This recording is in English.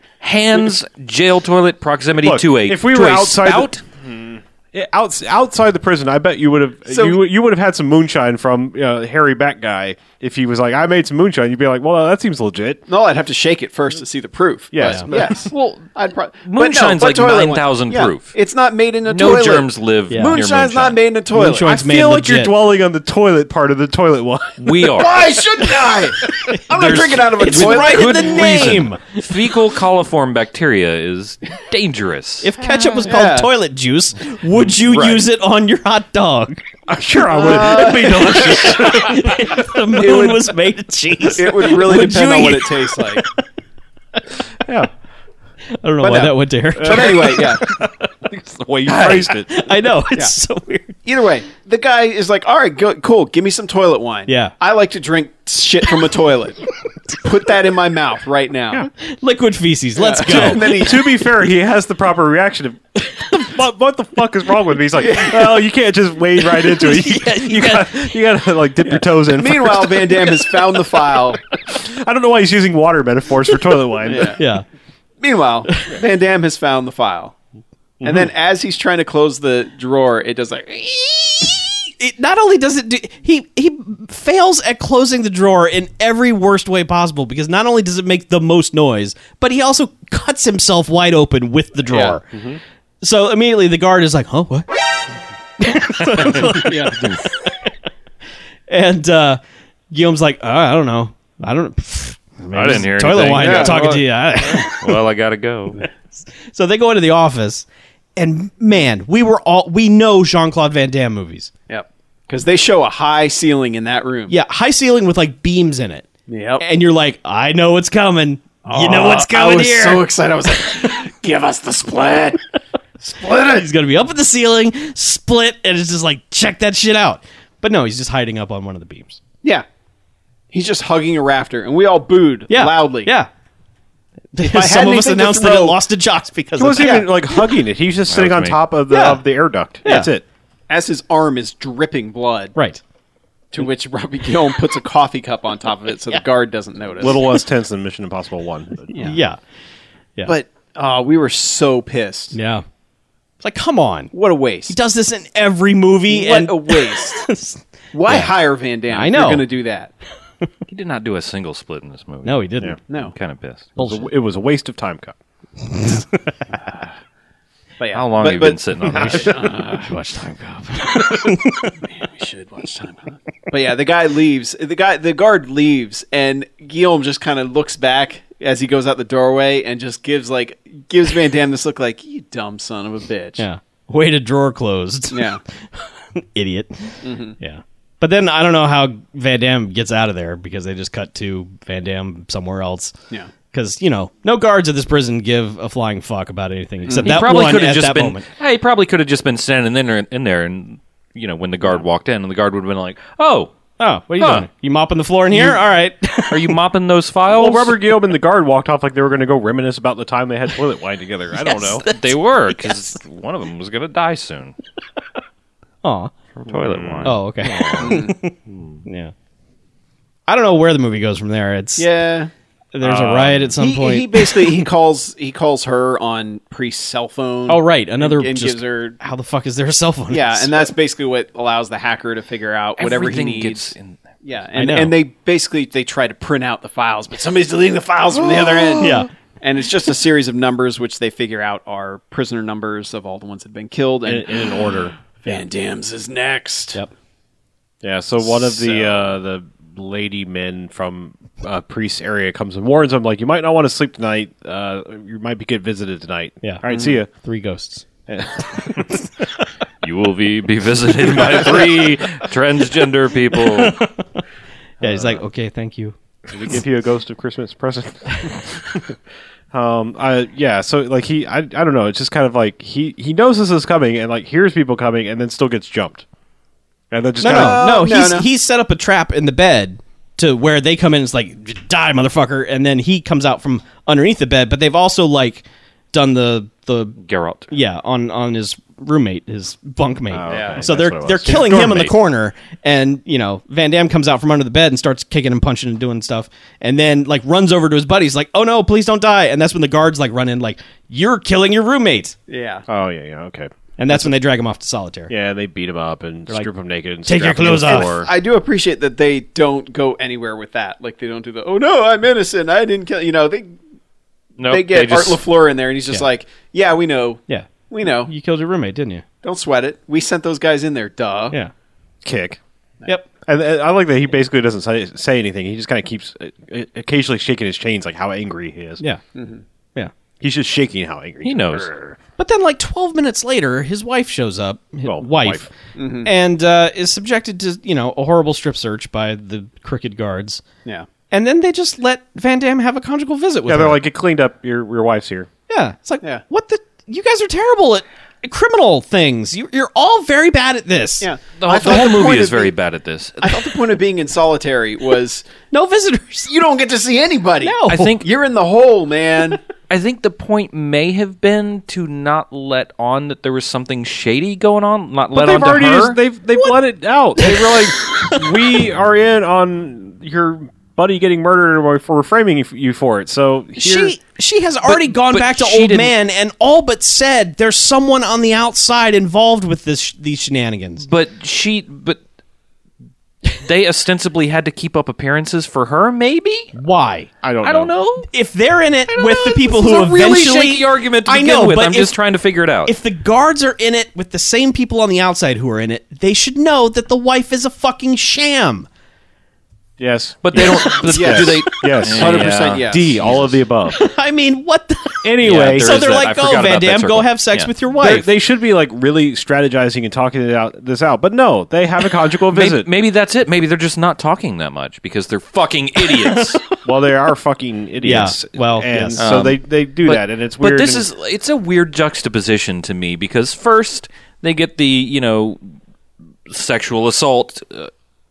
hands, jail toilet, proximity Look, to a if we to were a outside the- spout, Yeah, outs- outside the prison, I bet you would have So- you, you would have had some moonshine from uh, Harry Back guy if he was like, I made some moonshine. You'd be like, well, that seems legit. No, I'd have to shake it first to see the proof. Yes. But yes. Well, I'd probably moonshine's like 9,000 proof. It's not made in a no toilet. germs live. Yeah. Near Moonshine's moonshine. not made in a toilet. Moonshine- It's I made feel like you're legit. dwelling on the toilet part of the toilet wine. We are. Why shouldn't I? I'm not There's- drinking out of a it's toilet. right in the reason. name. Fecal coliform bacteria is dangerous. if ketchup was called Yeah. toilet juice, would you Right. use it on your hot dog? sure, I would. It'd be delicious. the moon would- was made of cheese. It would really Would depend you on what eat- it tastes like. yeah, I don't know why no. that went to her. But anyway, yeah. that's the way you phrased it. I know it's so weird. Either way, the guy is like, "All right, go, cool. Give me some toilet wine. Yeah. I like to drink shit from a toilet. Put that in my mouth right now. Liquid feces. Let's go. And then he to be fair, he has the proper reaction of what, what the fuck is wrong with me? He's like, well, you can't just wade right into it. You, Yeah, you gotta, you gotta like dip your toes in. Meanwhile, Van Damme has found the file. I don't know why he's using water metaphors for toilet wine. but- yeah. Meanwhile, Van Damme has found the file. And Mm-hmm. then as he's trying to close the drawer, it does like It, not only does it do, he he fails at closing the drawer in every worst way possible because not only does it make the most noise, but he also cuts himself wide open with the drawer. So immediately the guard is like, "Huh, what?" And uh, Guillaume's like, oh, "I don't know. I don't. pfft, I didn't hear toilet anything. wine Yeah, talking well- to you." I- Well, I gotta go. so they go into the office, and man, we were all we know Jean Claude Van Damme movies. Yep. Because they show a high ceiling in that room. Yeah, high ceiling with like beams in it. Yep. And you're like, I know what's coming. you know what's I coming was here. so excited. I was like, give us the split. Split he's it. gonna be up at the ceiling, split, and it's just like check that shit out. But no, he's just hiding up on one of the beams. Yeah. He's just hugging a rafter, and we all booed Yeah, loudly. Yeah. I had Some of us anything to announced throw- that it lost to jocks because He of wasn't that. even like hugging it. He was just sitting was on me. top of the Yeah. of the air duct. Yeah. That's it. As his arm is dripping blood, right. to which Robbie Guillaume puts a coffee cup on top of it so the guard doesn't notice. Little less tense than Mission Impossible One. but- Yeah. But uh, we were so pissed. Yeah. It's like, come on. What a waste. He does this in every movie what and a waste. Why hire Van Damme? I if know. You're going to do that. He did not do a single split in this movie. No, he didn't. Yeah. I'm No. kind of pissed. It was a- It was a waste of time. Cut. But yeah. How long but, have you but been sitting on this? Watch Time Cop. We should watch time. Cop. but yeah, the guy leaves. The guy, the guard leaves, and Guillaume just kind of looks back as he goes out the doorway and just gives like gives Van Damme this look like you dumb son of a bitch. Yeah. Way to drawer closed. Yeah. Idiot. Mm-hmm. Yeah. But then I don't know how Van Damme gets out of there because they just cut to Van Damme somewhere else. Yeah. Because, you know, no guards at this prison give a flying fuck about anything Mm-hmm. except he that probably one could have at just that been. moment. Hey, he probably could have just been standing in there, in there, and you know, when the guard walked in, and the guard would have been like, "Oh, Oh, what are you Huh. doing? You mopping the floor in here? All right. are you mopping those files?" Well, Robert Guillaume and the guard walked off like they were going to go reminisce about the time they had toilet wine together. I don't know. They were because one of them was gonna die soon. Aw. From toilet wine. Oh, okay. yeah. I don't know where the movie goes from there. It's Yeah. Um, there's a riot at some He, point. he basically he calls he calls her on priest's cell phone. oh, right. Another and, and just, gives her how the fuck is there a cell phone? in yeah, this? and that's basically what allows the hacker to figure out whatever Everything he needs. gets in. Yeah, and, know. and they basically they try to print out the files, but somebody's deleting the files from the other end. Yeah. And it's just a series of numbers which they figure out are prisoner numbers of all the ones that have been killed and in an order. Van Damme's is next. Yep. Yeah, so one of the uh, the lady men from uh, priest area comes and warns him, like, you might not want to sleep tonight. Uh, you might be get visited tonight. Yeah. All right, see ya. Three ghosts. You will be, be visited by three transgender people. Yeah, he's Uh. like, okay, thank you. Did it give you a ghost of Christmas present? um, I yeah. So like he, I, I don't know. It's just kind of like he he knows this is coming and like hears people coming and then still gets jumped. And then just No, kind no, of, no. Um, no, He's no. he's set up a trap in the bed to where they come in. and It's like die, motherfucker, and then he comes out from underneath the bed. But they've also like done the the Geralt. yeah on on his roommate, his bunkmate. okay. So That's they're what it was. they're His killing him in the dormmate. corner, and you know Van Damme comes out from under the bed and starts kicking and punching and doing stuff, and then like runs over to his buddies like, oh no, please don't die, and that's when the guards like run in like, you're killing your roommate, Yeah. Oh yeah, yeah, okay. and that's when they drag him off to solitary. Yeah, they beat him up and like, strip him naked and "Take your strap him to the clothes off." floor. I do appreciate that they don't go anywhere with that. Like they don't do the oh no, I'm innocent. I didn't kill you know, they No, they get Art LaFleur in there and he's just Yeah. like, Yeah, we know. Yeah. We know. You killed your roommate, didn't you? Don't sweat it. We sent those guys in there, duh. Yeah. Kick. Yep. And, and I like that he basically doesn't say, say anything. He just kind of keeps uh, uh, occasionally shaking his chains, like how angry he is. Yeah. Yeah. he's just shaking how angry He is. knows. But then, like 12 minutes later, his wife shows up, his Well, wife, and uh, is subjected to, you know, a horrible strip search by the crooked guards. Yeah. And then they just let Van Damme have a conjugal visit with Yeah, her. they're like, get cleaned up. Your your wife's here. yeah. It's like, Yeah. what the? You guys are terrible at criminal things. You, you're all very bad at this. Yeah. The, I whole- the thought whole point movie is of very being- bad at this. I thought the point of being in solitary was No visitors. you don't get to see anybody. No. I think You're in the hole, man. I think the point may have been to not let on that there was something shady going on. Not let But on they've to already her. just, they've they've let it out. They were like, we are in on your buddy getting murdered, and we're we're framing you f- you for it. So here, She she has already gone but back to she old didn't- man and all but said there's someone on the outside involved with this these shenanigans. but she, but they ostensibly had to keep up appearances for her. Maybe Why? I don't I don't know. know. If they're in it don't with know. the people This who is a really eventually shaky argument to I begin know, with. but I'm if- just trying to figure it out. If the guards are in it with the same people on the outside who are in it, they should know that the wife is a fucking sham. Yes, but they don't. but Do they? yes, Yeah. 100% yes. D, all of the above. I mean, what the Yeah, there Anyway, is So they're that. I like, forgot "Oh, about Van that Damme, circle." go have sex Yeah. with your they, wife." they should be like really strategizing and talking it out this out, but no, they have a conjugal Maybe, visit. maybe that's it. Maybe they're just not talking that much because they're fucking idiots. Well, they are fucking idiots. Yeah, well, and yes. Um, so they they do that, and it's weird. But this and- is it's a weird juxtaposition to me because first they get the you know sexual assault uh,